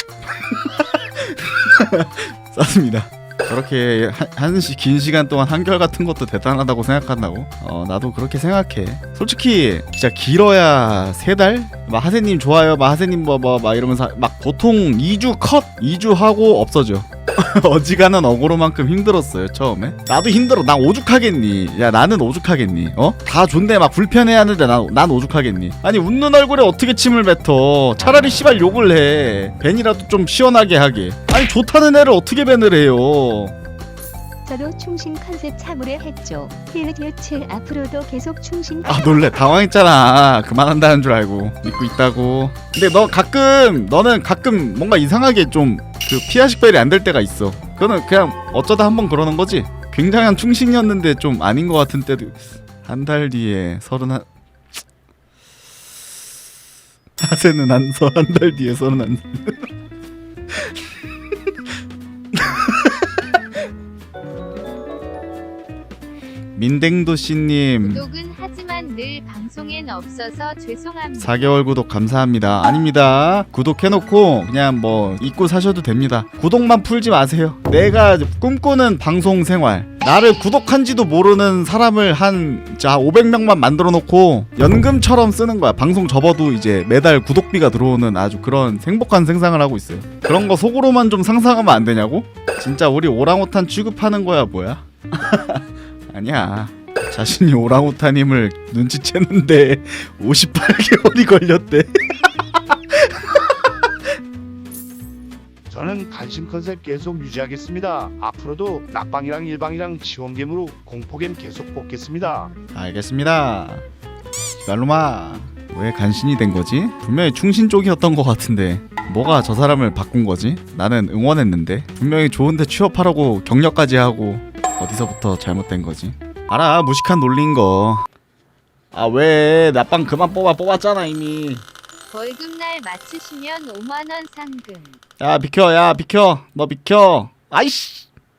쐈습니다 저렇게 한긴 시간 동안 한결 같은 것도 대단하다고 생각한다고? 어 나도 그렇게 생각해 솔직히 진짜 길어야 세 달? 막 하세님 좋아요 막 하세님 뭐뭐막 이러면서 막 보통 2주 컷 2주 하고 없어져 어지간한 어그로만큼 힘들었어요 처음에. 나도 힘들어. 난 오죽하겠니? 야 나는 오죽하겠니? 어? 다 존대 막 불편해하는데 난, 난 오죽하겠니? 아니 웃는 얼굴에 어떻게 침을 뱉어? 차라리 씨발 욕을 해. 벤이라도 좀 시원하게 하게. 아니 좋다는 애를 어떻게 벤을 해요? 저도 충신 컨셉 참으려 했죠. 힐리디오츠 앞으로도 계속 충신 아 놀래. 당황했잖아. 그만한다는 줄 알고. 믿고 있다고. 근데 너 가끔 너는 가끔 뭔가 이상하게 좀 그 피아 식별이 안 될 때가 있어. 그거는 그냥 어쩌다 한 번 그러는 거지. 굉장한 충신이었는데 좀 아닌 것 같은 때도 한 달 뒤에 서른 한 하세는 한서한 달 뒤에 서른 한 민댕도 씨님. 구독은 늘 방송엔 없어서 죄송합니다. 4개월 구독 감사합니다. 아닙니다. 구독해놓고 그냥 뭐 잊고 사셔도 됩니다. 구독만 풀지 마세요. 내가 꿈꾸는 방송 생활. 나를 구독한지도 모르는 사람을 한 자 500명만 만들어 놓고 연금처럼 쓰는 거야. 방송 접어도 이제 매달 구독비가 들어오는 아주 그런 행복한 생상을 하고 있어요. 그런 거 속으로만 좀 상상하면 안 되냐고? 진짜 우리 오랑우탄 취급하는 거야 뭐야? 아니야. 자신이 오랑우탄임을 눈치채는데 58개월이 걸렸대. 저는 관심 컨셉 계속 유지하겠습니다. 앞으로도 낙방이랑 일방이랑 지원겜으로 공포겜 계속 뽑겠습니다. 알겠습니다. 말로마 왜 간신이 된 거지? 분명히 충신 쪽이었던 것 같은데 뭐가 저 사람을 바꾼 거지? 나는 응원했는데 분명히 좋은데 취업하라고 격려까지 하고 어디서부터 잘못된 거지? 알아 무식한 놀린 거. 아 왜? 나 빵 그만 뽑아 뽑았잖아 이미. 월급날 맞추시면 5만원 상금. 야 비켜 야 비켜. 너 비켜. 아이씨.